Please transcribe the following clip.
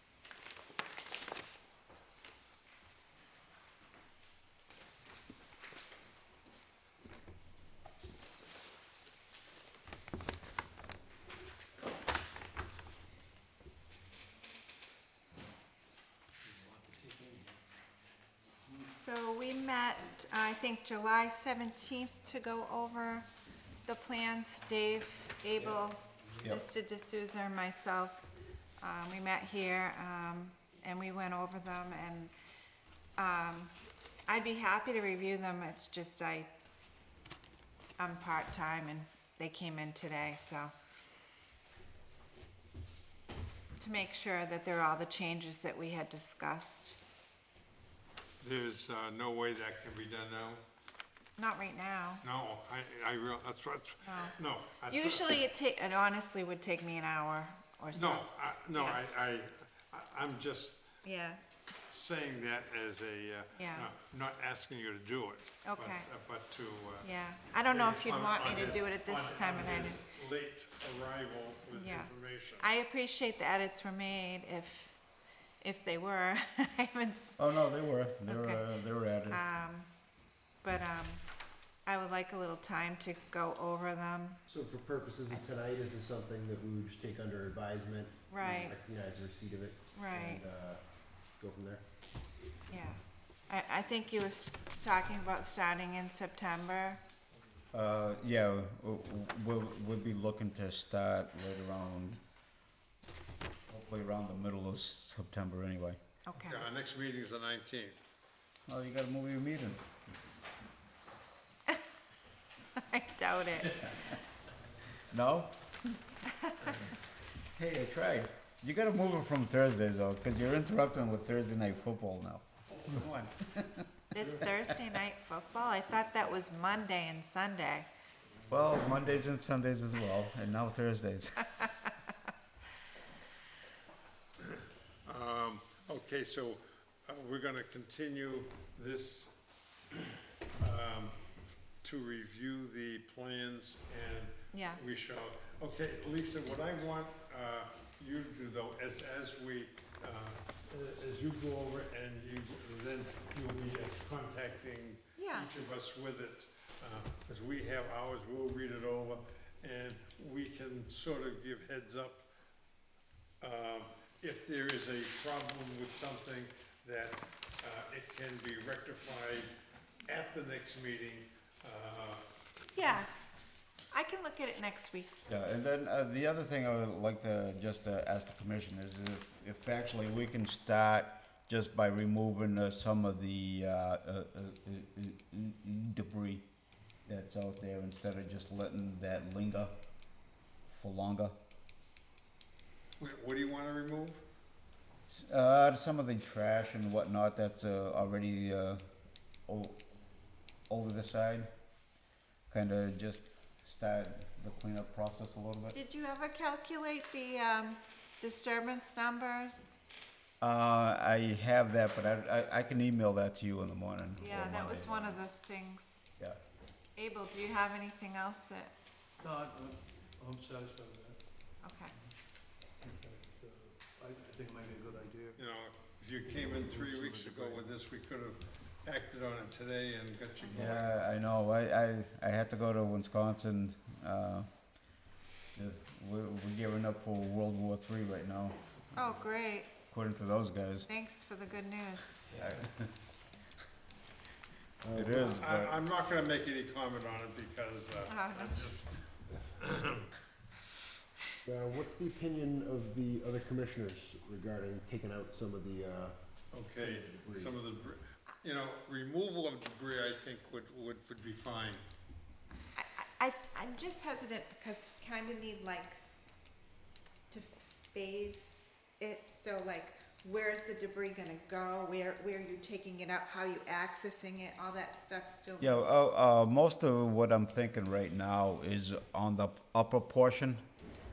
we met, I think, July seventeenth to go over the plans. Dave, Abel, Yep. Mr. D'Souza, and myself. Um, we met here, um, and we went over them, and, um, I'd be happy to review them, it's just I, I'm part-time and they came in today, so. To make sure that there are all the changes that we had discussed. There's uh, no way that can be done now? Not right now. No, I, I real, that's what, no. that's what- Usually it take, it honestly would take me an hour or so. No, I, no, I, I, I- I'm just Yeah, saying that as a, uh, Yeah. no, not asking you to do it. but- Okay. But to. uh, yeah. I don't know if you'd on- want me on to his- do it at this on- time on of night. his Late arrival with Yeah. information. I appreciate the edits were made if, if they were. I haven't, s- Oh, no, they were, they were, Okay. uh, they were added. but, um, I would like a little time to go over them. So for purposes of tonight, this is something that we would just take under advisement? we Right. Recognize the receipt of it? Right. And, uh, go from there? Yeah. I, I think you was talking about starting in September. Uh, yeah, we'll, we'll, we'll be looking to start right around, hopefully around the middle of September anyway. Okay, Yeah, Our next meeting's the nineteenth. Oh, you gotta move your meeting. I doubt it. No? Hey, I tried. You gotta move it from Thursday though, cause you're interrupting with Thursday night football now. Come on. This Thursday night football, I thought that was Monday and Sunday. Well, Mondays and Sundays as well, and now Thursdays. Okay, so uh, we're gonna continue this um, to review the plans and Yeah. we shall, okay, Lisa, what I want uh, you to do though, as, as we, uh, as you go over and you, then you'll be contacting Yeah. each of us with it. uh, As we have ours, we'll read it over and we can sort of give heads up um, if there is a problem with something, that uh, it can be rectified at the next meeting. uh, Yeah, I can look at it next week. Yeah, and then uh, the other thing I would like to just uh, ask the commission is if, if actually we can start just by removing uh, some of the uh, uh, uh, uh, uh, debris that's out there instead of just letting that linger for longer. wh- What do you want to remove? Uh, some of the trash and whatnot that's uh, already uh, o- over the side, kind of just start the cleanup process a little bit. Did you ever calculate the um, disturbance numbers? Uh, I have that, but I, I, I can email that to you in the morning. or Yeah, that was Monday. one of the things. Yeah. Abel, do you have anything else that, No, I- I'm I'm satisfied with that. okay, In fact, uh, I I think it might be a good idea. You know, if you came in three weeks ago with this, we could have acted on it today and got you going. Yeah, I know. I, I, I had to go to Wisconsin. Uh, the- we're, we're gearing up for World War Three right now, oh, great, according to those guys. thanks for the good news. It is, I, but I'm not going to make any comment on it because uh, Uh, I'm just, Now, Uh, what's the opinion of the other commissioners regarding taking out some of the, uh, okay, some of the, debris- you know, removal of debris, I think would, would, would be fine. I, I, I- I'm just hesitant because kind of need like to phase it, so like, where's the debris gonna go? Where, where are you taking it out? How are you accessing it? All that stuff still. yeah. needs- Uh, uh, most of what I'm thinking right now is on the upper portion.